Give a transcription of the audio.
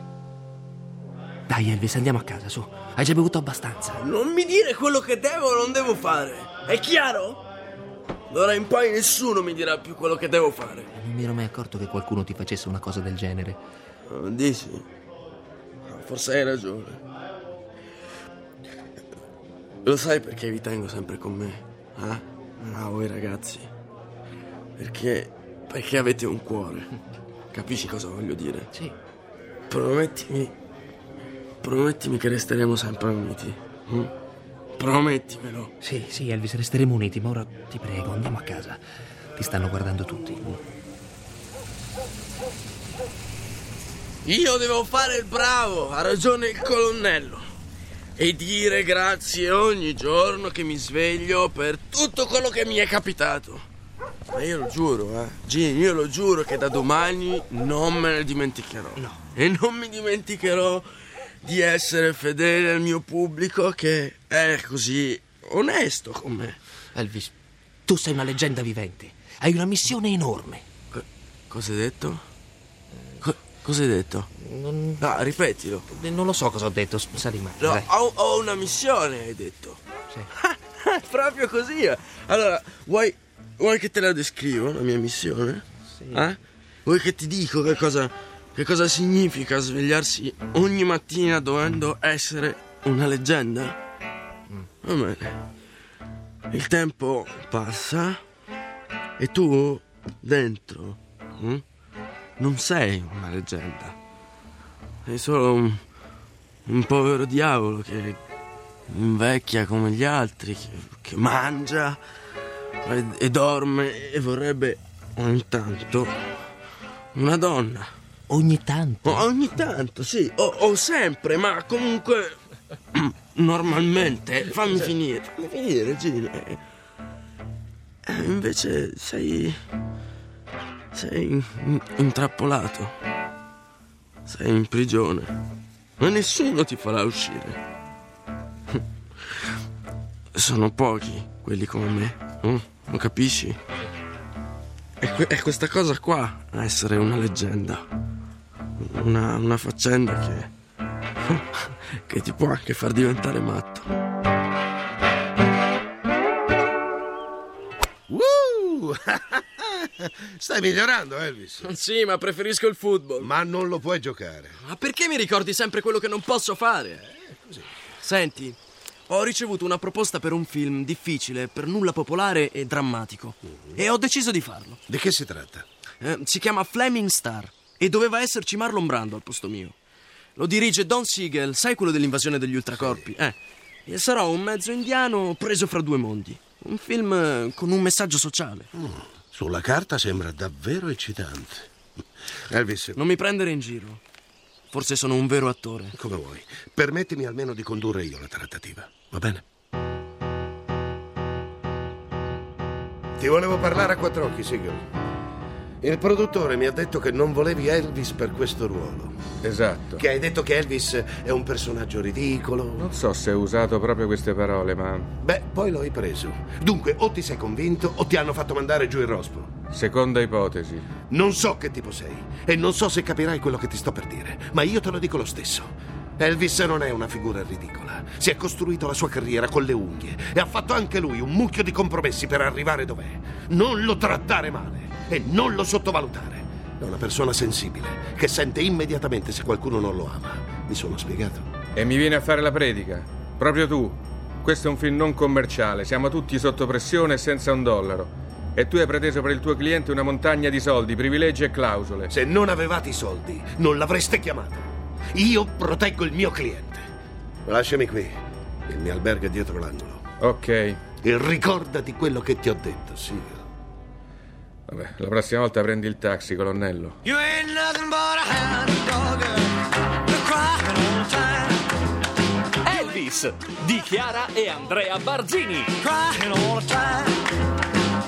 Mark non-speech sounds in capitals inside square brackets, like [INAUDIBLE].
Dai, Elvis, andiamo a casa, su. Hai già bevuto abbastanza. Non mi dire quello che devo o non devo fare. È chiaro? D'ora in poi nessuno mi dirà più quello che devo fare. Non mi ero mai accorto che qualcuno ti facesse una cosa del genere. Dici? Ah, Forse hai ragione. Lo sai perché vi tengo sempre con me? Ah, ah voi ragazzi. Perché. perché avete un cuore. Capisci cosa voglio dire? Sì. Promettimi. Promettimi che resteremo sempre uniti. mm? Promettimelo. Sì, sì, Elvis, resteremo uniti, ma ora ti prego, andiamo a casa. Ti stanno guardando tutti. Io devo fare il bravo, ha ragione il colonnello. E dire grazie ogni giorno che mi sveglio per tutto quello che mi è capitato. Ma io lo giuro, eh. Gini, io lo giuro che da domani non me ne dimenticherò. E non mi dimenticherò di essere fedele al mio pubblico che è così onesto con me. Elvis, Tu sei una leggenda vivente. Hai una missione enorme. Cosa hai detto? Co- cosa hai detto? Non... Ah, ripetilo. Eh, Non lo so cosa ho detto, s- sali ma. No, dai. ho, ho una missione, hai detto. [LAUGHS] Proprio così. eh. Allora, vuoi, vuoi che te la descrivo, la mia missione? Sì. Eh? Vuoi che ti dico che cosa, che cosa significa svegliarsi ogni mattina dovendo essere una leggenda? Va bene. Il tempo passa e tu dentro mm, non sei una leggenda. Sei solo un, un povero diavolo che invecchia come gli altri, che, che mangia e, e dorme e vorrebbe ogni tanto una donna. Ogni tanto? ogni tanto, sì, o, o sempre, ma comunque [CLEARS THROAT] normalmente. Fammi finire, fammi finire, Gino. Eh, eh, Invece sei... sei in- intrappolato. Sei in prigione. Ma nessuno ti farà uscire. [LAUGHS] Sono pochi quelli come me, no? lo capisci? È, que- è questa cosa qua a essere una leggenda. Una, una faccenda che. che [LAUGHS] ti può anche far diventare matto. Uh! Stai migliorando, Elvis. Sì, ma preferisco il football. Ma non lo puoi giocare. Ma perché mi ricordi sempre quello che non posso fare? Eh, Senti, ho ricevuto una proposta per un film difficile, per nulla popolare e drammatico. E ho deciso di farlo. Di che si tratta? Eh, si chiama Flaming Star e doveva esserci Marlon Brando al posto mio. Lo dirige Don Siegel, sai quello dell'invasione degli ultracorpi? Eh. E sarò un mezzo indiano preso fra due mondi. Un film eh, con un messaggio sociale. Sulla carta sembra davvero eccitante. Elvis. Non mi prendere in giro. Forse sono un vero attore. Come vuoi. Permettimi almeno di condurre io la trattativa. Va bene? Ti volevo parlare a quattro occhi, Sigel. Il produttore mi ha detto che non volevi Elvis per questo ruolo. Esatto. Che hai detto che Elvis è un personaggio ridicolo. Non so se ho usato proprio queste parole, ma. Beh, poi lo hai preso. Dunque, o ti sei convinto o ti hanno fatto mandare giù il rospo. Seconda ipotesi. Non so che tipo sei e non so se capirai quello che ti sto per dire, ma io te lo dico lo stesso. Elvis non è una figura ridicola. Si è costruito la sua carriera con le unghie e ha fatto anche lui un mucchio di compromessi per arrivare dov'è. Non lo trattare male e non lo sottovalutare. È una persona sensibile che sente immediatamente se qualcuno non lo ama. Mi sono spiegato. E mi viene a fare la predica. Proprio tu. Questo è un film non commerciale, siamo tutti sotto pressione e senza un dollaro. E tu hai preteso per il tuo cliente una montagna di soldi, privilegi e clausole. Se non avevate i soldi, non l'avreste chiamato. Io proteggo il mio cliente. Lasciami qui. Il mio albergo è dietro l'angolo. Ok. E ricordati quello che ti ho detto, Sigel. Vabbè, la prossima volta prendi il taxi, colonnello. You ain't nothing but a hound dog. You're crying all the time. Elvis di Chiara e Andrea Barzini. Crying all the time.